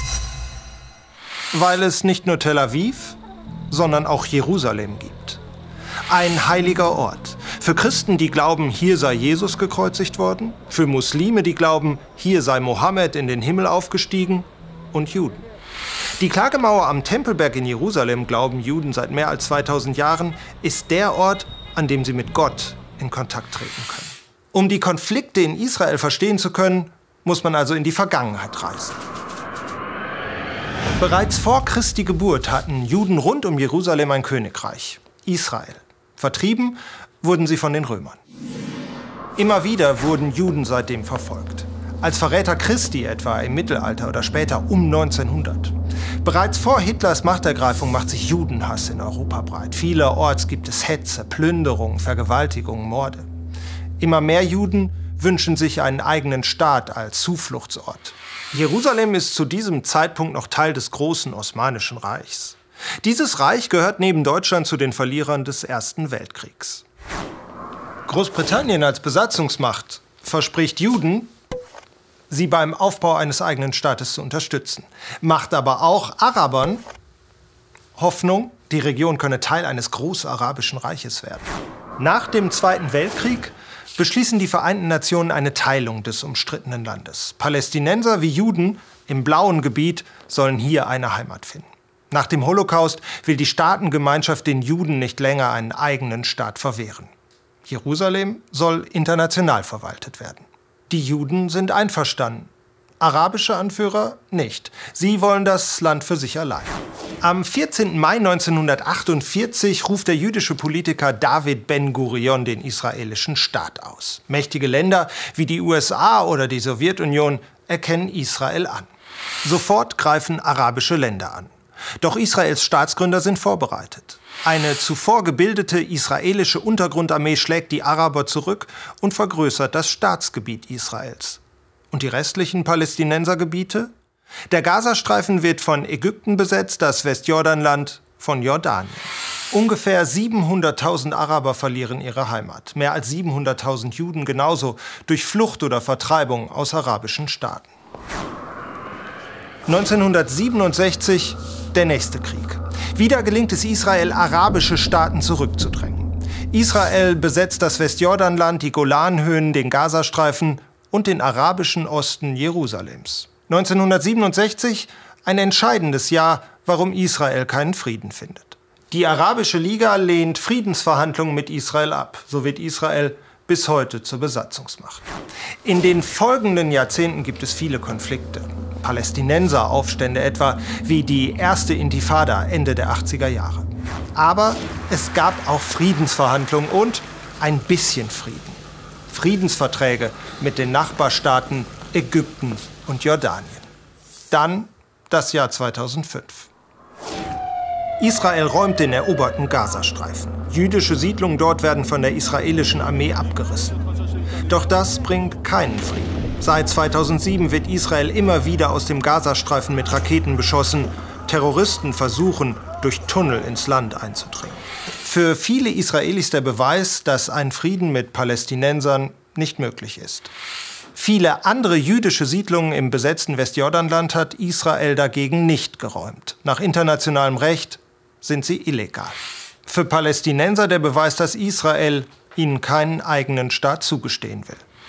Weil es nicht nur Tel Aviv, sondern auch Jerusalem gibt. Ein heiliger Ort. Für Christen, die glauben, hier sei Jesus gekreuzigt worden. Für Muslime, die glauben, hier sei Mohammed in den Himmel aufgestiegen. Und Juden. Die Klagemauer am Tempelberg in Jerusalem, glauben Juden seit mehr als 2000 Jahren, ist der Ort, an dem sie mit Gott in Kontakt treten können. Um die Konflikte in Israel verstehen zu können, muss man also in die Vergangenheit reisen. Bereits vor Christi Geburt hatten Juden rund um Jerusalem ein Königreich, Israel. Vertrieben wurden sie von den Römern. Immer wieder wurden Juden seitdem verfolgt. Als Verräter Christi etwa im Mittelalter oder später um 1900. Bereits vor Hitlers Machtergreifung macht sich Judenhass in Europa breit. Vielerorts gibt es Hetze, Plünderungen, Vergewaltigungen, Morde. Immer mehr Juden wünschen sich einen eigenen Staat als Zufluchtsort. Jerusalem ist zu diesem Zeitpunkt noch Teil des großen Osmanischen Reichs. Dieses Reich gehört neben Deutschland zu den Verlierern des Ersten Weltkriegs. Großbritannien als Besatzungsmacht verspricht Juden, sie beim Aufbau eines eigenen Staates zu unterstützen, macht aber auch Arabern Hoffnung, die Region könne Teil eines großarabischen Reiches werden. Nach dem Zweiten Weltkrieg beschließen die Vereinten Nationen eine Teilung des umstrittenen Landes. Palästinenser wie Juden im blauen Gebiet sollen hier eine Heimat finden. Nach dem Holocaust will die Staatengemeinschaft den Juden nicht länger einen eigenen Staat verwehren. Jerusalem soll international verwaltet werden. Die Juden sind einverstanden. Arabische Anführer nicht. Sie wollen das Land für sich allein. Am 14. Mai 1948 ruft der jüdische Politiker David Ben-Gurion den israelischen Staat aus. Mächtige Länder wie die USA oder die Sowjetunion erkennen Israel an. Sofort greifen arabische Länder an. Doch Israels Staatsgründer sind vorbereitet. Eine zuvor gebildete israelische Untergrundarmee schlägt die Araber zurück und vergrößert das Staatsgebiet Israels. Und die restlichen Palästinensergebiete? Der Gazastreifen wird von Ägypten besetzt, das Westjordanland von Jordanien. Ungefähr 700.000 Araber verlieren ihre Heimat, mehr als 700.000 Juden genauso durch Flucht oder Vertreibung aus arabischen Staaten. 1967 der nächste Krieg. Wieder gelingt es Israel, arabische Staaten zurückzudrängen. Israel besetzt das Westjordanland, die Golanhöhen, den Gazastreifen und den arabischen Osten Jerusalems. 1967 ein entscheidendes Jahr, warum Israel keinen Frieden findet. Die Arabische Liga lehnt Friedensverhandlungen mit Israel ab. So wird Israel bis heute zur Besatzungsmacht. In den folgenden Jahrzehnten gibt es viele Konflikte. Palästinenseraufstände etwa, wie die erste Intifada Ende der 80er Jahre. Aber es gab auch Friedensverhandlungen und ein bisschen Frieden. Friedensverträge mit den Nachbarstaaten Ägypten und Jordanien. Dann das Jahr 2005. Israel räumt den eroberten Gazastreifen. Jüdische Siedlungen dort werden von der israelischen Armee abgerissen. Doch das bringt keinen Frieden. Seit 2007 wird Israel immer wieder aus dem Gazastreifen mit Raketen beschossen. Terroristen versuchen, durch Tunnel ins Land einzudringen. Für viele Israelis der Beweis, dass ein Frieden mit Palästinensern nicht möglich ist. Viele andere jüdische Siedlungen im besetzten Westjordanland hat Israel dagegen nicht geräumt. Nach internationalem Recht sind sie illegal. Für Palästinenser der Beweis, dass Israel ihnen keinen eigenen Staat zugestehen will.